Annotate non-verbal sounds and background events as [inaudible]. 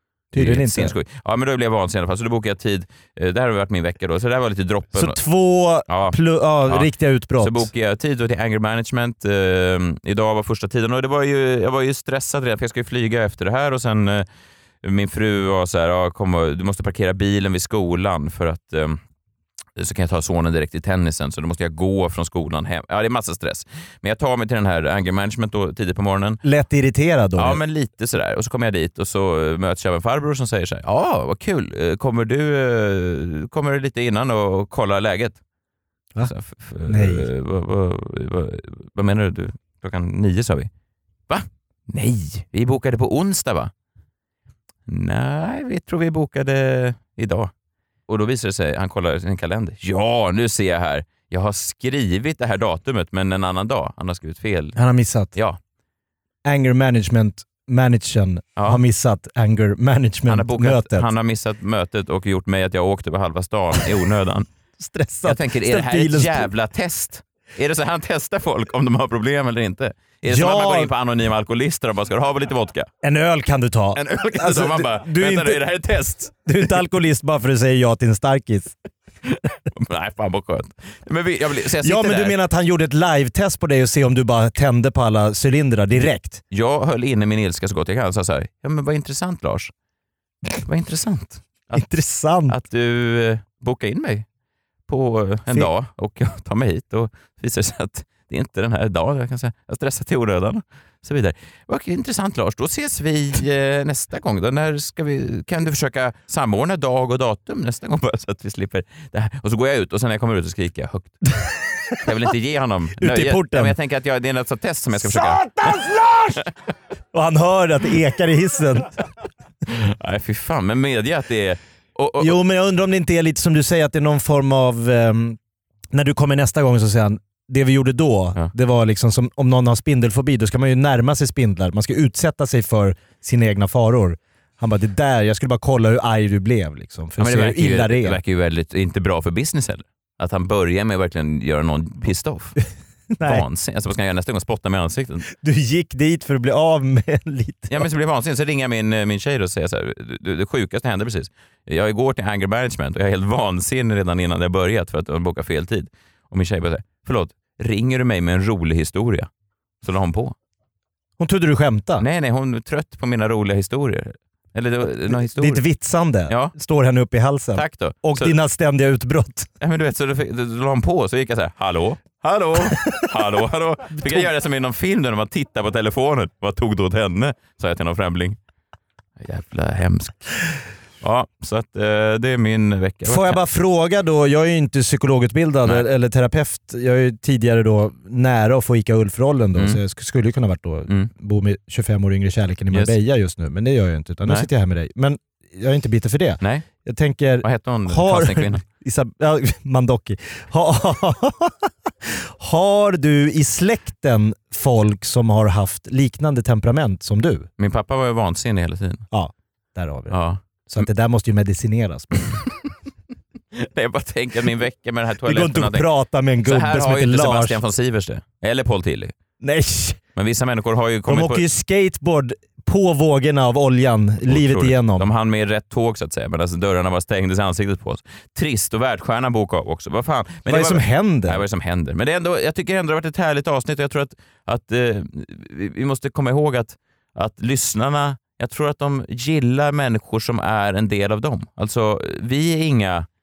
Det är Tydligen inte. sinnessjukt. Ja, men då blev jag vansinnig i alla fall, så då bokade jag tid. Eh, Det här har varit min vecka då, så det här var lite droppen. Så två ja. plu- ja, Ja. riktiga utbrott. Så bokade jag tid då till Anger Management. Eh, idag var första tiden och det var ju, jag var ju stressad redan för jag ska ju flyga efter det här och sen eh, min fru var så här, ja, kom och, du måste parkera bilen vid skolan för att eh, så kan jag ta sonen direkt till tennisen så då måste jag gå från skolan hem. Ja, det är massa stress. Men jag tar mig till den här Anger Management då, tidigt på morgonen. Lätt irriterad då. Ja, men lite sådär. Och så kommer jag dit och så eh, möts jag av en farbror som säger så här, ja, vad kul. Eh, Kommer du, eh, kommer du lite innan och kolla läget? Va? Så här, f- f- Nej. eh, Vad, vad, vad, vad menar du? du? Klockan nio sa vi. Va? Nej, vi bokade på onsdag va? Nej, vi tror vi bokade idag. Och då visar det sig, han kollar sin kalender. Ja, nu ser jag här. Jag har skrivit det här datumet, men en annan dag. Han har skrivit fel. Han har missat. Ja, Anger management managern Ja. har missat anger Han har, bokat, management-mötet. han har missat mötet och gjort mig att jag åkte över halva stan i [laughs] onödan. stressat. jag tänker, är det här Stabilen ett stod- jävla test? Är det så här han testar folk om de har problem eller inte? Är det som Ja. att man går in på anonyma alkoholister och bara “ska du ha lite vodka?” [laughs] En öl kan du ta. En öl kan du Alltså, ta. Man du- bara du är “vänta nu, inte- är det här ett test?” Du är inte alkoholist bara för att du säger ja till en starkis. Nej, fan vad skönt. Men vi, jag vill, så jag sitter Ja, men där. du menar att han gjorde ett live-test på dig och se om du bara tände på alla cylindrar direkt? Jag höll inne min ilska så gott jag kan och sa så här, “ja men vad intressant Lars. Vad intressant Att- Intressant. att du eh, bokade in mig på eh, en Fick- dag och [laughs] jag tar mig hit och visar sig att det är inte den här dagen. Jag kan säga, jag stressar till onödan och så vidare. Vad intressant Lars, då ses vi eh, nästa gång. Då. När ska vi, kan du försöka samordna dag och datum nästa gång [laughs] bara så att vi slipper det här? Och så går jag ut och sen när jag kommer ut så skriker jag högt. Jag vill inte ge [laughs] honom i porten. Men jag tänker att jag, det är något sånt test som jag ska försöka... Och han hör att det ekar i hissen. [laughs] Nej fy fan, men medge att det är... Och, och, Jo, men jag undrar om det inte är lite som du säger, att det är någon form av... ehm, när du kommer nästa gång så säger han, det vi gjorde då, Ja. det var liksom som om någon har spindelfobi, då ska man ju närma sig spindlar. Man ska utsätta sig för sina egna faror. Han bara, det där, jag skulle bara kolla hur arg du blev liksom, för Ja, att men se det, hur verkar illa det ju, det är. verkar ju väldigt, inte bra för business heller. Att han börjar med att verkligen göra någon pissed off. [laughs] Nej, Vansinnig. Alltså, vad ska jag göra nästa gång? Spotta mig i ansiktet? du gick dit för att bli av med [laughs] lite... Ja, men så blir jag vansinnig. Så ringer jag min, eh, min tjej då och säger så här, "Du- du, det sjukaste hände precis. Jag går till anger management och jag är helt vansinnig redan innan jag börjat för att jag bokat fel tid. Och min tjej bara säger, förlåt, ringer du mig med en rolig historia? Så la hon på. Hon trodde du skämtade. Nej, nej, hon är trött på mina roliga historier. Eller det var- några historier. Ditt vitsande Ja. står henne upp i halsen. Tack då. Och så, dina ständiga utbrott. Ja, men du vet, så då, fick, då la hon på så gick jag så här, hallå, hallå, [laughs] hallå, [laughs] hallå. Fick jag göra det som i någon film där man tittar på telefonen. Vad tog du åt henne? Sa jag till någon främling. Jävla hemsk. Ja, så att eh, det är min vecka. Får jag bara fråga då, jag är ju inte psykologutbildad Nej. eller, eller terapeut. Jag är ju tidigare då nära att få ICA Ulf-rollen då, Mm. så jag sk- skulle ju kunna varit då, Mm. bo med 25 år yngre kärleken i Yes. Marbella just nu, men det gör jag ju inte utan nu Nej. sitter jag här med dig. Men jag är inte bitter för det. Nej, Jag tänker, vad hette hon? Har- Har... Isab- ja, [laughs] Mandoki, ha, [laughs] har du i släkten folk som har haft liknande temperament som du? Min pappa var ju vansinnig hela tiden. Där har vi det. Ja. [laughs] Så att det där måste ju medicineras. Nej, jag bara tänker att min vecka med den här Det toaletten. går inte och att allting. prata med en så gubbe här som har ju heter inte Lars. Sebastian von Sivers det. Eller Paul Tilly. Nej! Men vissa människor har ju De kommit åker ju skateboard på vågorna av oljan livet Otroligt. igenom. De hann med i rätt tåg så att säga, men alltså dörrarna var stängdes i ansiktet på oss. Trist och världsstjärnan bokade av också. Vad fan. Men Vad är det som händer? Nej, vad är det som händer? Men det är ändå, jag tycker ändå det har varit ett härligt avsnitt och jag tror att, att eh, vi vi måste komma ihåg att, att lyssnarna, jag tror att de gillar människor som är en del av dem. Alltså, vi är inga